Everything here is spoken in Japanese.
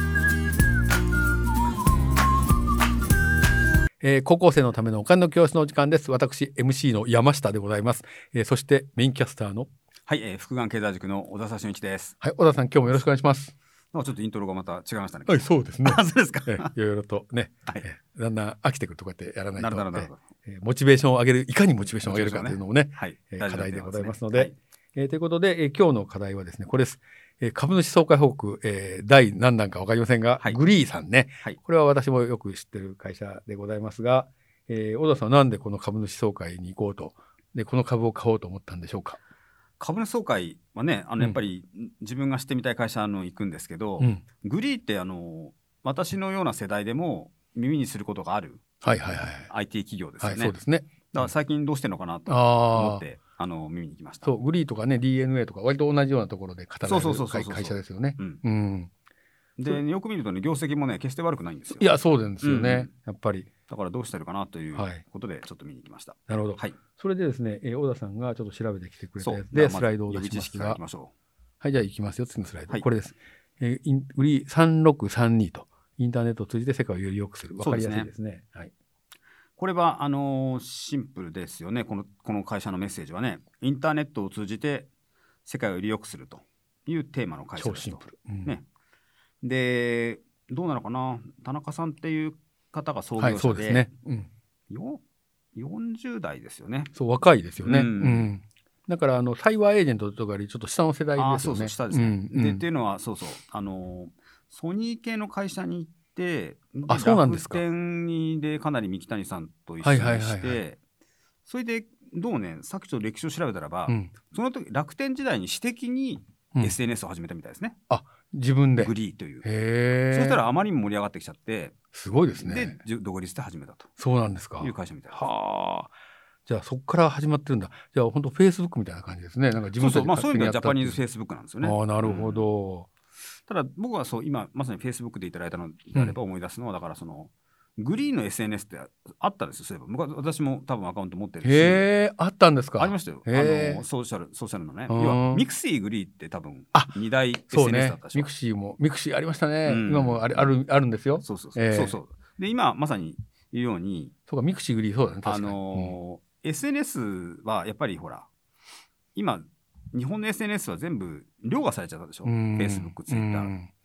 えー高校生のためのお金の教室のお時間です私 MC の山下でございます、えーそしてメインキャスターのはい、えー、福眼経済塾の小田差俊一です。はい小田さん今日もよろしくお願いしますなんかちょっとイントロがまた違いましたね。はいそうですねあ、そうですか。えーいろいろとね、はいえーだんだん飽きてくるとこうやってやらないなとるなるなるほど。えーモチベーションを上げるいかにモチベーションを上げるかというのもねはいえー、大事な課題でテーマございますのではいえーということで、えー今日の課題はですね、これです。えー株主総会報告、えー第何弾か分かりませんが、はいグリーさんね、はいこれは私もよく知ってる会社でございますが、えー小田さんはなんでこの株主総会に行こうと、で、この株を買おうと思ったんでしょうか。株主総会はね、あうんのやっぱり自分が知ってみたい会社の行くんですけど、ん。グリーってあの私のような世代でも耳にすることがあるはいはいはい。 IT 企業ですはよい、ね。そうですね。だから最近どうしてるのかなと思あっあ。てあの耳に来ました。そう、グリーとかね、DNA とか、割と同じようなところで語られそうそうそうるそう会そう会社ですよね。うん。うん。でよく見るとね業績もね決して悪くないんですよ。いや、そうなんですよね。うんうんやっぱり。だからどうしてるかなというはいことでちょっと見に来ました。なるほど。はい。それでですね、えー小田さんがちょっと調べてきてくれたそやうつ。で、スライドを出し知ま識すからがいき、ましょはい、じゃあ行きますよ。次のスライド。はいこれです。えーイン売り3632と、インターネットを通じて世界をより良くする。わかりやすいですね。はい。う。これはあのーシンプルですよね。このこの会社のメッセージはね、インターネットを通じて世界をより良くするというテーマの会社超ですシンとプル。うんねで、どうなのかな。田中さんっていう方が創業者はで、い、そうですね。うん。よ40代ですよね。そう、若いですよね。う。うんんだから、あの、サイバーエージェントとかよりちょっと下の世代ですよね。ああ、そうそう、下ですね。うんうんで、っていうのは、そうそう、あのーソニー系の会社に行って、あそうなんですか楽天にでかなり三木谷さんと一緒はにいして、はいはいはいそれで、どうね、さっきちょっと歴史を調べたらば、うんその時楽天時代に私的にうん SNS を始めたみたいですね、自分で。へグリーという。え。そした、らあまりにも盛り上がってきちゃって、すごいですでね。じゅ独立して始めたとそうなんですかい。う会社みたいな。はあ。じゃあ、そこから始まってるんだ。じゃあ、本当フェイスブックみたいな感じですね。なんか自そう分たそちう、でまあ、そういう意味ではジャパニーズズフェイスブックなんですよね。ああ、なるほうんど。ただ僕はそう今まさにフェイスブックでいただいたのであれば思い出すのは、だからそのグリーンの SNS ってあったんですよそういえば昔私も多分アカウント持ってるしへえ、あったんですか。ありましたよあへえのソーシャルソーシャルのねう要んはミクシーグリーって多分あ2大そう SNS だねったで。しょミクシーも、ミクシーありましたね。うん今もあれある、あるんですよ。そうそうそう,、ええそうそうで今まさに言うようにそうか、ミクシーグリーそうだね。あ確かに。のー SNS はやっぱりほら今日本の SNS は全部凌駕されちゃったでしょ、うん Facebook、Twitter、うだかん